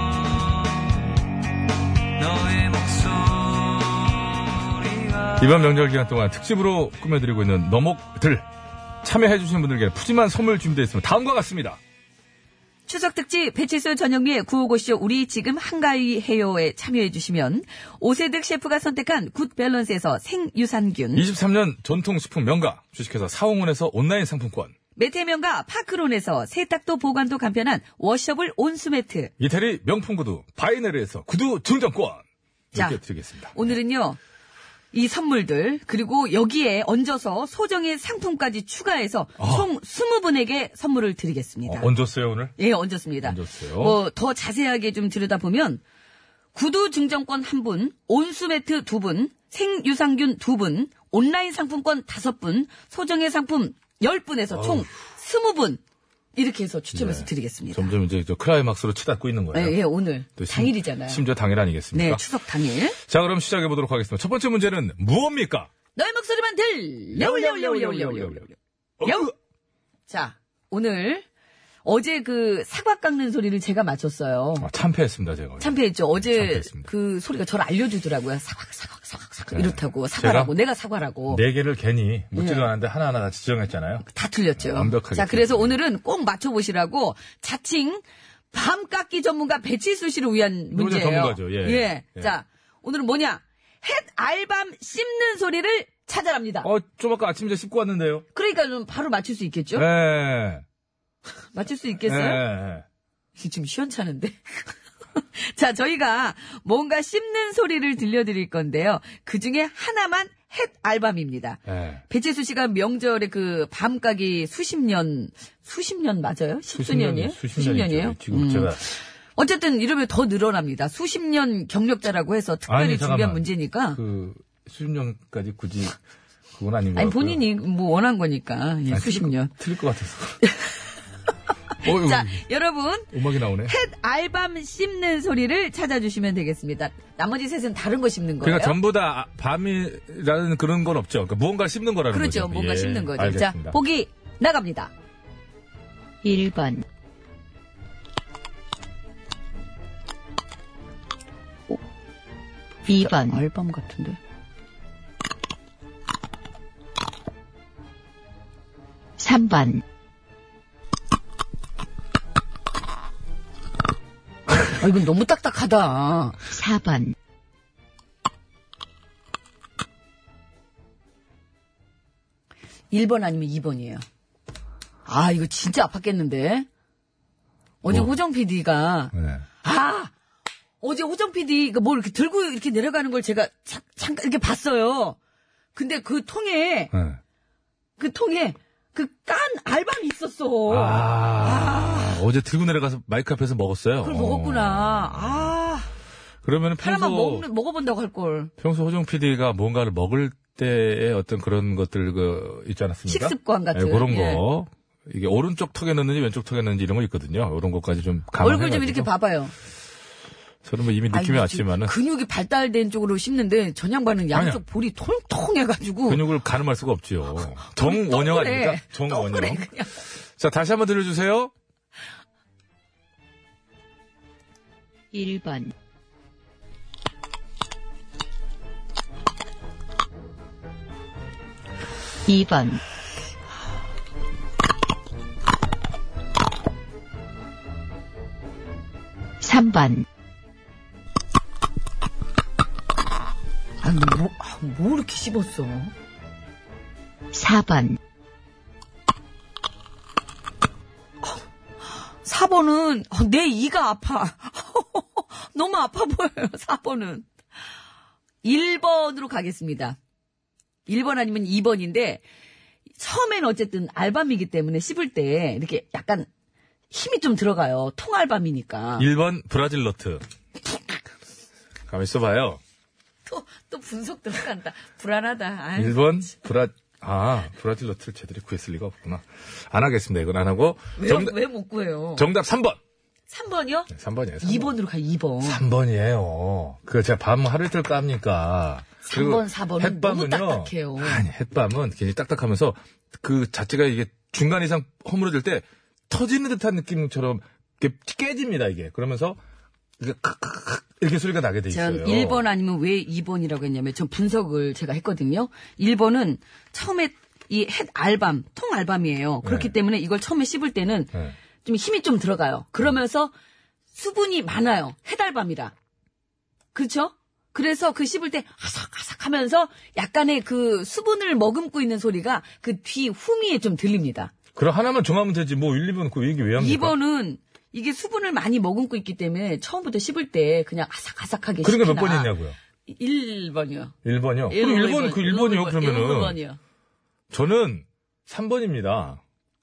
이번 명절 기간 동안 특집으로 꾸며드리고 있는 너목들 참여해주시는 분들께 푸짐한 선물 준비되어 있습니다. 다음과 같습니다. 추석 특집 배치수 전영미의 구호고쇼 우리 지금 한가위 헤어에 참여해 주시면 오세득 셰프가 선택한 굿 밸런스에서 생유산균 23년 전통식품 명가 주식회사 사홍원에서 온라인 상품권 메테면과 파크론에서 세탁도 보관도 간편한 워셔블 온수매트 이태리 명품 구두 바이네르에서 구두 증정권 자. 이렇게 드리겠습니다. 오늘은요 이 선물들 그리고 여기에 얹어서 소정의 상품까지 추가해서 총 20분에게 선물을 드리겠습니다. 어, 얹었어요 오늘? 예, 얹었습니다. 얹었어요. 어, 더 자세하게 좀 들여다보면 구두 증정권 한 분, 온수 매트 두 분, 생유산균 두 분, 온라인 상품권 다섯 분, 소정의 상품 열 분에서 총 스무 분 이렇게 해서 추첨해서 네. 드리겠습니다. 점점 이제 저 클라이막스로 치닫고 있는 거예요. 예, 예, 오늘 또 심- 당일이잖아요. 심지어 당일 아니겠습니까? 네, 추석 당일. 자 그럼 시작해 보도록 하겠습니다. 첫 번째 문제는 무엇입니까? 너의 목소리만 들려 올려 올려 올려 올려 올려 올려. 여! 자, 오늘 어제 그 사과 깎는 소리를 제가 맞췄어요. 아, 참패했습니다 제가. 오늘. 참패했죠. 어제 참패했습니다. 그 소리가 저를 알려주더라고요. 사각, 사각, 사각, 사각. 네. 이렇다고. 사과라고. 내가 사과라고. 네 개를 괜히 묻지도 않았는데 하나하나 다 지정했잖아요. 다 틀렸죠. 완벽하게 자, 그래서 틀렸습니다. 오늘은 꼭 맞춰보시라고 자칭 밤 깎기 전문가 배치수 씨를 위한 노래 문제예요. 전문가죠. 예. 예. 자, 오늘은 뭐냐. 햇 알밤 씹는 소리를 찾아랍니다. 어, 좀 아까 아침에 저 씹고 왔는데요. 그러니까 좀 바로 맞출 수 있겠죠? 네. 맞출 수 있겠어요? 지금 시원찮은데? 자, 저희가 뭔가 씹는 소리를 들려드릴 건데요. 그 중에 하나만 햇 알밤입니다. 배채수 씨가 명절에 그 밤가기 수십 년, 수십 년 맞아요? 십수 년이에요? 수십 년이에요. 지금 음. 제가 어쨌든 이러면 더 늘어납니다. 수십 년 경력자라고 해서 특별히 아니, 잠깐만. 준비한 문제니까. 그 수십 년까지 굳이 그건 아닌 것 아니, 같고요. 본인이 뭐 원한 거니까. 예, 아니, 그러니까. 수십 틀릴 거- 년. 틀릴 것 같아서. 어, 자, 자, 여러분. 음악이 나오네. 햇 알밤 씹는 소리를 찾아주시면 되겠습니다. 나머지 셋은 다른 거 씹는 거예요. 그러니까 전부 다 밤이라는 그런 건 없죠. 그러니까 무언가 씹는 거라는 그렇죠. 거죠. 뭔가 예, 씹는 거죠. 알겠습니다. 자, 보기 나갑니다. 1번, 2번, 알밤 같은데. 3번. 아, 이건 너무 딱딱하다. 4번, 1번 아니면 2번이에요. 아, 이거 진짜 아팠겠는데. 어제 뭐? 호정 PD가 네. 아! 어제 호정 PD가 뭘 이렇게 들고 이렇게 내려가는 걸 제가 자- 잠깐 이렇게 봤어요. 근데 그 통에 네. 그 통에 그 깐 알밤이 있었어. 아, 어제 들고 내려가서 마이크 앞에서 먹었어요. 그걸 어. 먹었구나. 아, 그러면 하나만 평소 먹, 먹어본다고 할 걸. 평소 호정 PD가 뭔가를 먹을 때의 어떤 그런 것들 그 있지 않았습니까? 식습관 같은. 예, 그런 예. 거. 이게 오른쪽 턱에 넣는지 왼쪽 턱에 넣는지 이런 거 있거든요. 이런 것까지 좀 강화해 얼굴 좀 이렇게 봐봐요. 저는 뭐 이미 느낌이 아이고, 그 왔지만은 근육이 발달된 쪽으로 씹는데 전양반은 양쪽 아니야. 볼이 통통해가지고 근육을 가늠할 수가 아, 없지요. 정원영 동그래. 아닙니까? 정원영. 그 동그래, 그냥. 자, 다시 한번 들려주세요. 1번, 2번, 3번, 아니 뭐, 아, 뭐 이렇게 씹었어? 4번, 4번은 어, 내 이가 아파. 너무 아파 보여요. 4번은 1번으로 가겠습니다. 1번 아니면 2번인데 처음엔 어쨌든 알밤이기 때문에 씹을 때 이렇게 약간 힘이 좀 들어가요. 통알밤이니까. 1번 브라질 너트. 가만 있어봐요. 또, 또 분석 들어간다. 불안하다. 아유. 1번 브라 아 브라질 너트를 제대로 구했을 리가 없구나. 안 하겠습니다. 이건 안 하고 왜, 정답, 왜 못 구해요? 정답 3번. 네, 3번이요? 3번이에요. 2번으로 가요, 2번. 3번이에요. 그 제가 밤 하루 이틀 깝니까. 삼 번, 사 번은 햇밤은요. 너무 딱딱해요. 아니, 햇밤은 굉장히 딱딱하면서 그 자체가 이게 중간 이상 허물어질 때 터지는 듯한 느낌처럼 이렇게 깨집니다, 이게. 그러면서 이게 크크크 이렇게 소리가 나게 돼전 있어요. 1번 아니면 왜 2번이라고 했냐면 전 분석을 제가 했거든요. 1번은 처음에 이 햇 알밤, 통 알밤이에요. 그렇기 때문에 이걸 처음에 씹을 때는 네. 좀 힘이 좀 들어가요. 그러면서 수분이 많아요. 해달밤이라. 그렇죠? 그래서 그 씹을 때 아삭아삭 하면서 약간의 그 수분을 머금고 있는 소리가 그 뒤 후미에 좀 들립니다. 그럼 하나만 정하면 되지. 뭐 1, 2번 그 얘기 왜 합니까? 2번은 이게 수분을 많이 머금고 있기 때문에 처음부터 씹을 때 그냥 아삭아삭하게 그러니까 씹히나. 몇 번이냐고요. 예, 1번이요. 1번이요. 그럼 1번, 그 1번이요, 그러면은. 1번이요. 아, 저는 3번입니다.